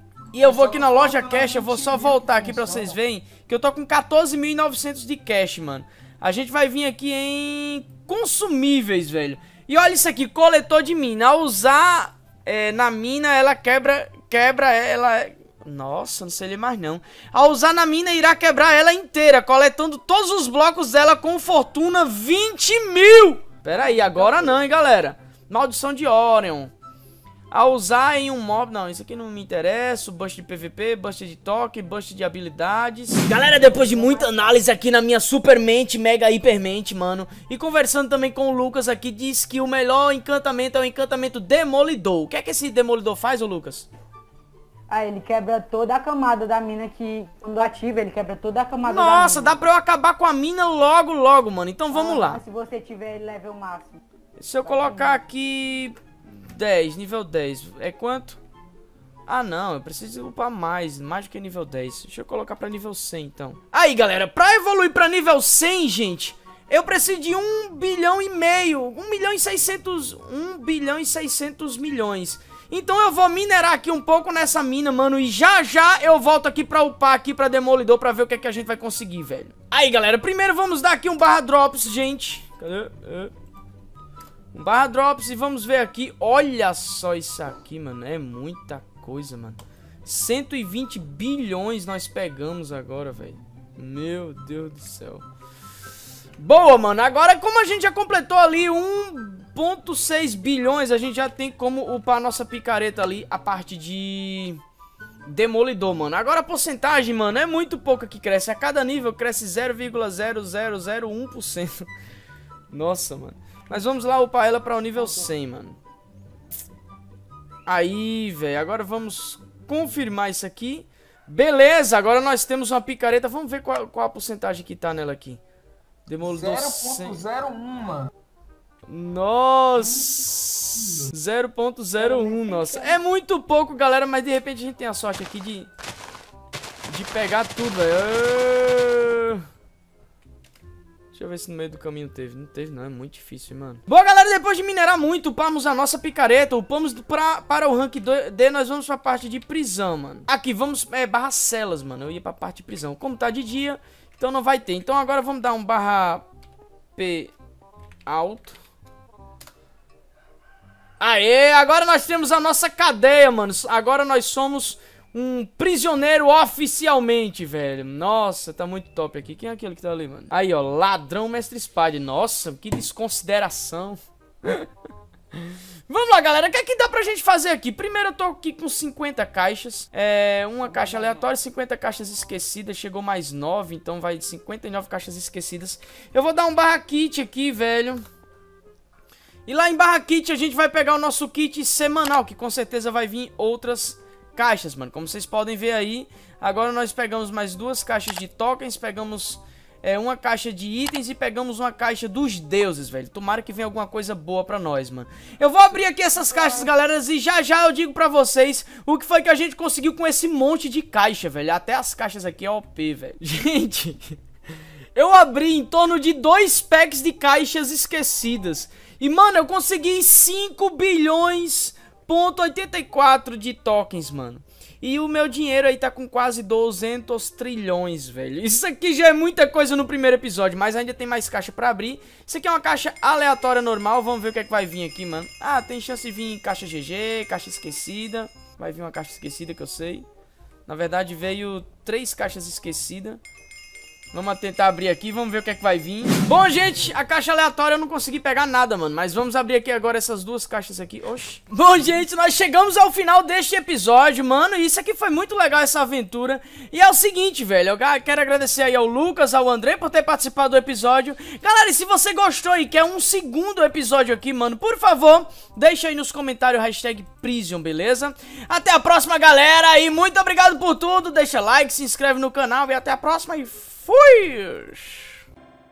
E eu vou aqui na loja cash, eu vou só voltar aqui pra vocês verem que eu tô com 14.900 de cash, mano. A gente vai vir aqui em consumíveis, velho. E olha isso aqui, coletor de mina. Ao usar é, na mina, ela quebra, quebra ela... Nossa, não sei ler mais não. Ao usar na mina, irá quebrar ela inteira, coletando todos os blocos dela com fortuna 20 mil. Pera aí, agora não, hein, galera. Maldição de Orion. A usar em um mob... Não, isso aqui não me interessa. Bust de PVP, bust de toque, bust de habilidades. Galera, depois de muita análise aqui na minha super mente, mega hipermente, mano. E conversando também com o Lucas aqui, diz que o melhor encantamento é o encantamento Demolidor. O que é que esse Demolidor faz, ô Lucas? Ah, ele quebra toda a camada da mina que, quando ativa, ele quebra toda a camada Nossa, da mina. dá pra eu acabar com a mina logo, logo, mano. Então vamos lá. Ah, Se você tiver level máximo. Se eu colocar aqui 10, nível 10, é quanto? Ah não, eu preciso upar mais, mais do que nível 10 Deixa eu colocar pra nível 100 então Aí galera, pra evoluir pra nível 100, gente Eu preciso de 1 bilhão e meio 1 milhão e 600 1 bilhão e 600 milhões Então eu vou minerar aqui um pouco nessa mina, mano E já já eu volto aqui pra upar aqui pra Demolidor Pra ver o que, é que a gente vai conseguir, velho Aí galera, primeiro vamos dar aqui um barra drops, gente Cadê? É. Um barra drops e vamos ver aqui. Olha só isso aqui, mano. É muita coisa, mano. 120 bilhões nós pegamos agora, velho. Meu Deus do céu. Boa, mano. Agora, como a gente já completou ali 1.6 bilhões, a gente já tem como upar nossa picareta ali a parte de... Demolidor, mano. Agora a porcentagem, mano, é muito pouca que cresce. A cada nível cresce 0,0001%. Nossa, mano. Mas vamos lá upar ela para o nível 100, mano. Aí, velho. Agora vamos confirmar isso aqui. Beleza, agora nós temos uma picareta. Vamos ver qual, qual a porcentagem que tá nela aqui. Demolidor 100. 0.01, mano. Nossa! 0.01, nossa. É muito pouco, galera, mas de repente a gente tem a sorte aqui de... De pegar tudo, velho. Deixa eu ver se no meio do caminho teve. Não teve, não. É muito difícil, mano. Boa, galera. Depois de minerar muito, upamos a nossa picareta. Upamos pra, para o rank D. Nós vamos pra parte de prisão, mano. Aqui, vamos... É, barra celas, mano. Eu ia pra parte de prisão. Como tá de dia, então não vai ter. Então agora vamos dar um barra P alto. Aê, agora nós temos a nossa cadeia, mano. Agora nós somos um prisioneiro oficialmente, velho. Nossa, tá muito top aqui. Quem é aquele que tá ali, mano? Aí, ó, ladrão mestre Spade. Nossa, que desconsideração. Vamos lá, galera. O que é que dá pra gente fazer aqui? Primeiro eu tô aqui com 50 caixas. É, uma caixa aleatória, 50 caixas esquecidas. Chegou mais 9, então vai 59 caixas esquecidas. Eu vou dar um barra kit aqui, velho. E lá em barra kit a gente vai pegar o nosso kit semanal, que com certeza vai vir outras caixas, mano. Como vocês podem ver aí, agora nós pegamos mais duas caixas de tokens, pegamos é, uma caixa de itens e pegamos uma caixa dos deuses, velho. Tomara que venha alguma coisa boa pra nós, mano. Eu vou abrir aqui essas caixas, galera, e já já eu digo pra vocês o que foi que a gente conseguiu com esse monte de caixa, velho. Até as caixas aqui é OP, velho. Gente... Eu abri em torno de dois packs de caixas esquecidas. E, mano, eu consegui 5 bilhões ponto 84 de tokens, mano. E o meu dinheiro aí tá com quase 200 trilhões, velho. Isso aqui já é muita coisa no primeiro episódio, mas ainda tem mais caixa pra abrir. Isso aqui é uma caixa aleatória normal, vamos ver o que é que vai vir aqui, mano. Ah, tem chance de vir caixa GG, caixa esquecida. Vai vir uma caixa esquecida que eu sei. Na verdade veio três caixas esquecidas. Vamos tentar abrir aqui, vamos ver o que é que vai vir. Bom, gente, a caixa aleatória eu não consegui pegar nada, mano. Mas vamos abrir aqui agora essas duas caixas aqui. Oxi. Bom, gente, nós chegamos ao final deste episódio, mano. Isso aqui foi muito legal, essa aventura. E é o seguinte, velho. Eu quero agradecer aí ao Lucas, ao André por ter participado do episódio. Galera, e se você gostou e quer um segundo episódio aqui, mano, por favor, deixa aí nos comentários hashtag Prison, beleza? Até a próxima, galera. E muito obrigado por tudo. Deixa like, se inscreve no canal e até a próxima e... Fui!